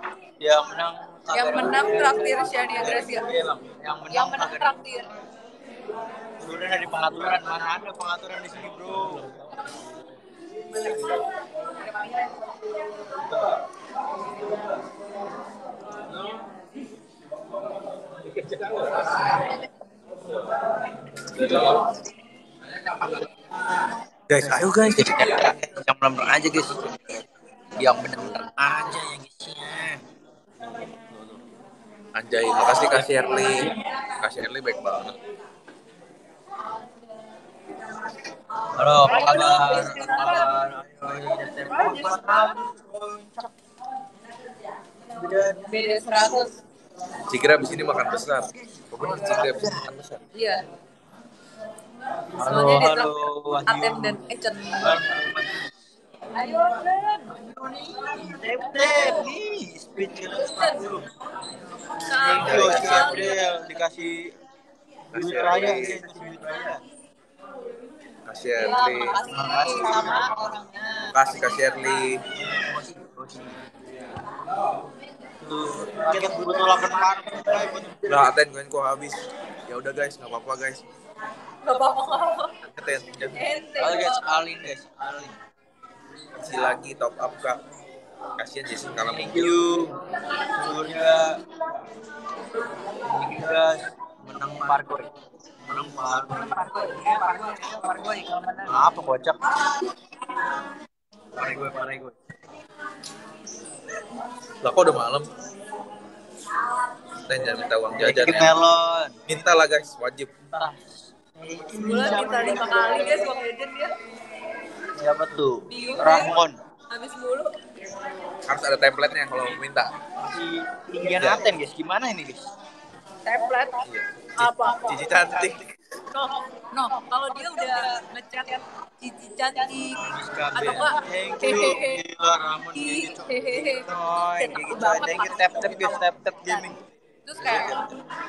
Yang menang yang menang traktir Shania Gracia Yang menang, yang menang traktir Udah dari pengaturan mana ada pengaturan di sini bro? Guys, ayo guys. Yang benar aja guys. Yang benar aja ya guysnya. Anjay, makasih Kak Shirley. Kak Shirley baik banget. Halo, apa kabar? Apa kabar? beda seratus Cigre abis ini makan besar. Oh bener, Cigre abis ini makan besar. iya Halo, halo, Wahyu. attendant agent ayo Dan nih, speech Cen. Thank you, si April dikasih duit raya, duit raya. Kak Shirley. makasih sama orangnya Makasih Shirley. Tuh, kita butuh 8 partai. Udah aten gue kok habis. Ya udah guys, nggak apa-apa guys. gak apa-apa Aten, Halo guys, Alin guys, Alin. Isi lagi top up kak. Kasian Jason kalau Thank you. Surya. Thank you guys. Menang parkour. Menang parkour. Apa kocak? Parai gue, parai gue. Lah kok udah malam? Ten jangan minta uang jajan Dikit ya. melon. Minta lah guys, wajib. Entah. sebulan kita lima kali guys uang jajan dia Siapa tuh? Bingung, Ramon. habis mulu Harus ada template-nya kalau mau minta. Tinggian Aten guys, gimana ini guys? template Iya. apa Cici cantik. no no kalau dia udah ngechat cici cantik atau enggak Thank you. hehehe Gila Ramon. Gitu. tap tap guys, tap tap gaming. terus kayak